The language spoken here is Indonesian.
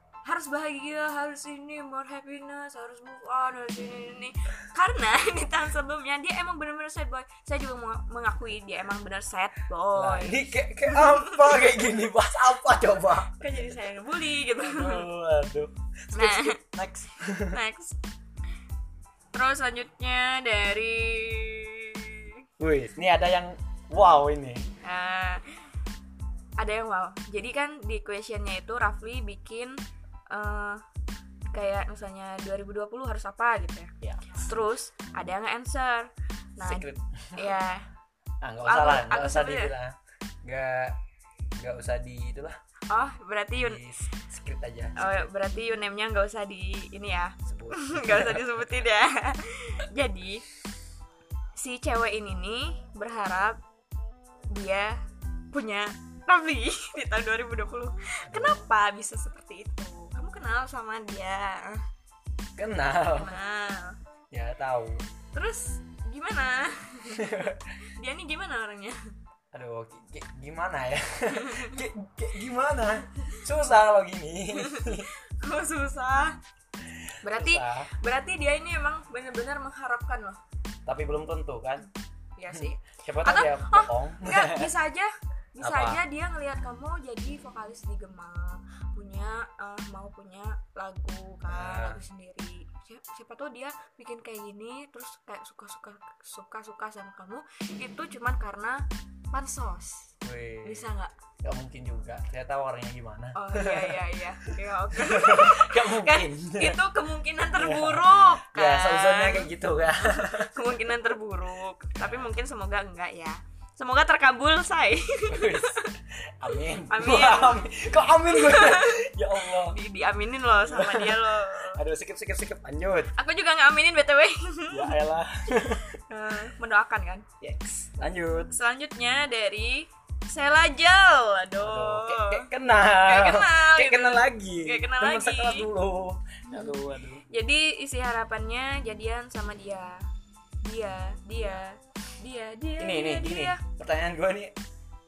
harus bahagia harus ini more happiness harus move on harus ini ini, ini." karena di tahun sebelumnya dia emang bener-bener sad boy saya juga mau mengakui dia emang bener sad Nah, boy ini kayak, kayak apa kayak gini bahas apa coba kan jadi saya yang ngebully gitu aduh, aduh. Skip, Nah. skip. next next terus selanjutnya dari Wih, ini ada yang wow ini. Eh, ada yang wow. Jadi kan di questionnya itu Rafli bikin eh, kayak misalnya 2020 harus apa gitu ya. Ya, Terus ada yang answer. Nah, secret. ya Ah, nggak usah lah, Aku- nggak aku usah di sebenarnya- itulah. Nggak nggak usah di itulah. oh berarti Yun Di secret aja. oh, berarti Yunemnya nggak usah di ini ya. Sebut. nggak usah disebutin ya. Jadi si cewek ini nih berharap dia punya Rafli di tahun 2020. Kenapa bisa seperti itu? Kamu kenal sama dia? Kenal. Kenal. Ya tahu. Terus gimana? dia nih gimana orangnya? Aduh, ki- ki- gimana ya? Ki- ki- gimana? Susah kalau gini. Kok susah? Berarti Susah. berarti dia ini emang benar-benar mengharapkan loh. Tapi belum tentu kan. Ya sih. Siapa tahu Atau- dia oh, bohong. Enggak, bisa aja bisa Apa? aja dia ngelihat kamu jadi vokalis di Gema punya eh, mau punya lagu Ah. kan lagu sendiri siapa, siapa tuh dia bikin kayak gini terus kayak suka suka suka suka sama kamu itu cuman karena pansos Wih, bisa nggak nggak mungkin juga. Saya tahu orangnya gimana. oh iya iya iya ya oke Nggak kan mungkin. itu kemungkinan terburuk kan ya, seuzonnya Iya. kayak gitu kan. kemungkinan terburuk tapi mungkin semoga enggak ya semoga terkabul say Wis. Amin. Amin. Wah, amin. Kok amin gue? ya Allah. di diaminin loh sama dia loh Aduh, skip skip skip lanjut. aku juga ngaminin btw Ya elah. Eh, mendoakan kan Hmm. Yes. Lanjut. selanjutnya dari Sheila Jel Aduh, kayak, aduh kayak kenal. Oh. Kayak kenal Kayak gitu. kenal lagi. Kayak kenal Temen lagi. sekelas dulu. Aduh, aduh. jadi isi harapannya jadian sama dia dia dia dia dia Ini, ini, dia, ini. dia. Pertanyaan gua nih.